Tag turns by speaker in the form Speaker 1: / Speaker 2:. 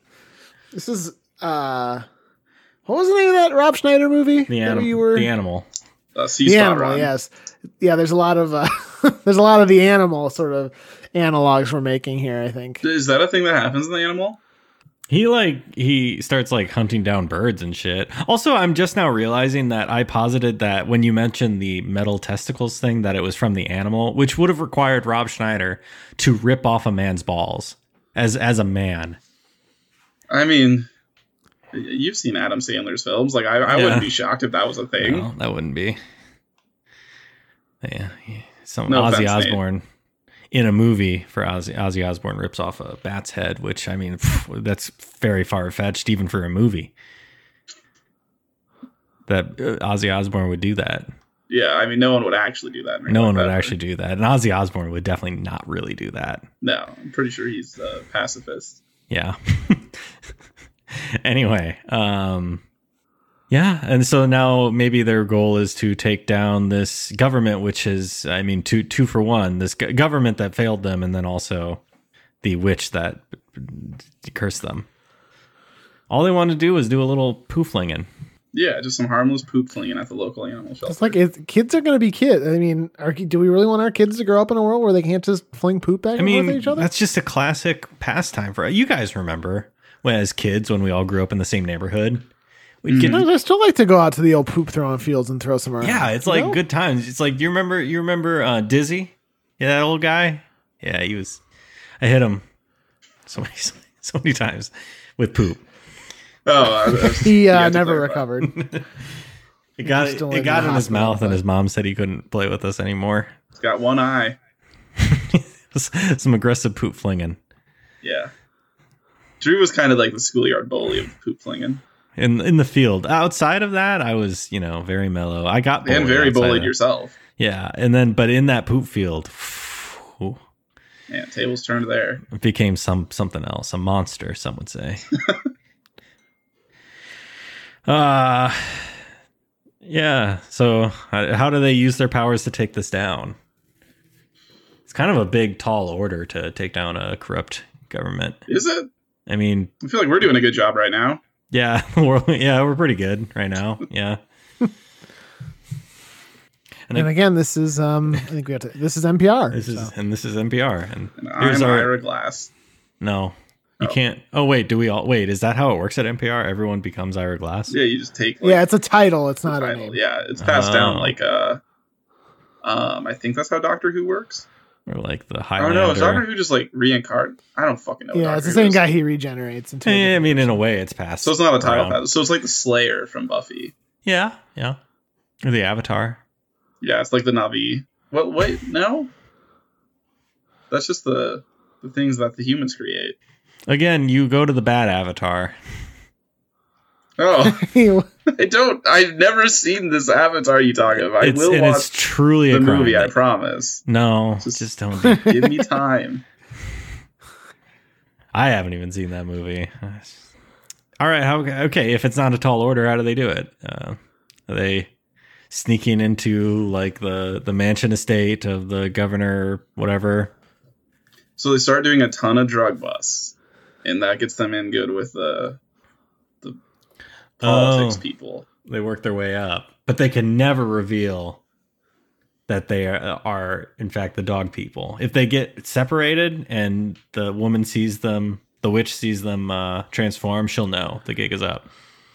Speaker 1: this is uh what was the name of that Rob Schneider movie?
Speaker 2: The
Speaker 1: that
Speaker 2: animal.
Speaker 1: you were
Speaker 2: The animal.
Speaker 3: Uh,
Speaker 1: The
Speaker 3: sea spot
Speaker 1: animal,
Speaker 3: run.
Speaker 1: yes. Yeah, there's a lot of uh there's a lot of the animal sort of analogs we're making here, I think.
Speaker 3: Is that a thing that happens in the animal?
Speaker 2: He like he starts like hunting down birds and shit. Also, I'm just now realizing that I posited that when you mentioned the metal testicles thing, that it was from the animal, which would have required Rob Schneider to rip off a man's balls as as a man.
Speaker 3: I mean, y- you've seen Adam Sandler's films. Like, I, I
Speaker 2: Yeah.
Speaker 3: wouldn't be shocked if that was a thing.
Speaker 2: No, that wouldn't be. Yeah, yeah, some
Speaker 3: No
Speaker 2: Ozzy
Speaker 3: offense, Nate.
Speaker 2: Osbourne in a movie for Ozzy, Ozzy Osbourne rips off a bat's head, which I mean, pff, that's very far fetched even for a movie. That uh, Ozzy Osbourne would do that.
Speaker 3: Yeah, I mean, no one would actually do that. in real
Speaker 2: No
Speaker 3: life
Speaker 2: one would
Speaker 3: ever.
Speaker 2: actually do that, and Ozzy Osbourne would definitely not really do that.
Speaker 3: No, I'm pretty sure he's a pacifist.
Speaker 2: Yeah. anyway, um yeah, and so now maybe their goal is to take down this government which is I mean two two for one, this go- government that failed them and then also the witch that cursed them. All they wanted to do was do a little pooflinging.
Speaker 3: Yeah, just some harmless poop flinging at the local animal shelter.
Speaker 1: It's like it, kids are going to be kids. I mean, are, do we really want our kids to grow up in a world where they can't just fling poop back
Speaker 2: I
Speaker 1: and forth
Speaker 2: mean,
Speaker 1: at each other?
Speaker 2: that's just a classic pastime for you guys remember when as kids when we all grew up in the same neighborhood. We'd
Speaker 1: No,
Speaker 2: get
Speaker 1: I still like to go out to the old poop throwing fields and throw some around.
Speaker 2: yeah, it's
Speaker 1: you
Speaker 2: like
Speaker 1: know?
Speaker 2: good times. It's like you remember you remember uh, Dizzy, yeah, that old guy. Yeah, he was. I hit him so many so many times with poop.
Speaker 3: Oh, I, I was-
Speaker 1: He
Speaker 3: you
Speaker 1: uh,
Speaker 3: have to
Speaker 1: never
Speaker 3: clarify.
Speaker 1: recovered.
Speaker 2: It got
Speaker 1: He's
Speaker 2: it,
Speaker 1: still
Speaker 2: it
Speaker 1: in
Speaker 2: got
Speaker 1: the
Speaker 2: in his
Speaker 1: hospital,
Speaker 2: mouth, and
Speaker 1: but-
Speaker 2: his mom said he couldn't play with us anymore.
Speaker 3: It's got one eye.
Speaker 2: Some aggressive poop flinging.
Speaker 3: Yeah. Drew was kind of like the schoolyard bully of poop flinging,
Speaker 2: in in the field. Outside of that, I was you know very mellow. I got bullied
Speaker 3: and very
Speaker 2: outside
Speaker 3: bullied
Speaker 2: of-
Speaker 3: yourself.
Speaker 2: Yeah, and then but in that poop field, whew,
Speaker 3: Yeah, tables turned there.
Speaker 2: it became some something else, a monster. Some would say. uh yeah. So uh, how do they use their powers to take this down? It's kind of a big, tall order to take down a corrupt government.
Speaker 3: Is it?
Speaker 2: I mean,
Speaker 3: I feel like we're doing a good job right now.
Speaker 2: Yeah, we're, yeah, we're pretty good right now. Yeah. And
Speaker 1: And again, this is um, I think we have to. This is NPR.
Speaker 2: This is
Speaker 1: so.
Speaker 2: and this is NPR and
Speaker 3: And
Speaker 2: here's
Speaker 3: I'm
Speaker 2: our
Speaker 3: Ira Glass.
Speaker 2: no. You
Speaker 3: Oh.
Speaker 2: can't. Oh wait, do we all wait? Is that how it works at NPR? Everyone becomes Ira Glass.
Speaker 3: Yeah, you just take like
Speaker 1: yeah, it's a title. It's
Speaker 3: the
Speaker 1: not a
Speaker 3: title.
Speaker 1: name.
Speaker 3: Yeah, it's passed down
Speaker 2: Oh.
Speaker 3: like uh um I think that's how Doctor Who works.
Speaker 2: Or like the
Speaker 3: I don't know.
Speaker 2: Highlander.
Speaker 3: Is Doctor Who just like reincarnate? I don't fucking know. what
Speaker 1: Yeah,
Speaker 3: Doctor
Speaker 1: it's the
Speaker 3: Who
Speaker 1: same
Speaker 3: is.
Speaker 1: guy. He regenerates into. a
Speaker 2: Yeah, I
Speaker 1: different-
Speaker 2: mean, in a way, it's passed.
Speaker 3: So it's not a title.
Speaker 2: around.
Speaker 3: pass. So it's like the Slayer from Buffy.
Speaker 2: Yeah, yeah. Or the Avatar.
Speaker 3: Yeah, it's like the Navi. What? Wait, no. That's just the the things that the humans create.
Speaker 2: Again, you go to the bad Avatar.
Speaker 3: Oh,
Speaker 1: He-
Speaker 3: I don't. I've never seen this Avatar you talk about. I
Speaker 2: it's,
Speaker 3: will
Speaker 2: and
Speaker 3: watch
Speaker 2: it's truly
Speaker 3: the
Speaker 2: a crime.
Speaker 3: movie. I promise.
Speaker 2: no,
Speaker 3: Just-
Speaker 2: just don't. Be,
Speaker 3: Give me time.
Speaker 2: I haven't even seen that movie. All right, how okay? If it's not a tall order, how do they do it? Uh, are they sneaking into like the the mansion estate of the governor, whatever?
Speaker 3: So they start doing a ton of drug busts, and that gets them in good with the the politics
Speaker 2: Oh.
Speaker 3: people.
Speaker 2: They work their way up, but they can never reveal that they are, are in fact the dog people. If they get separated and the woman sees them, the witch sees them uh, transform, she'll know the gig is up.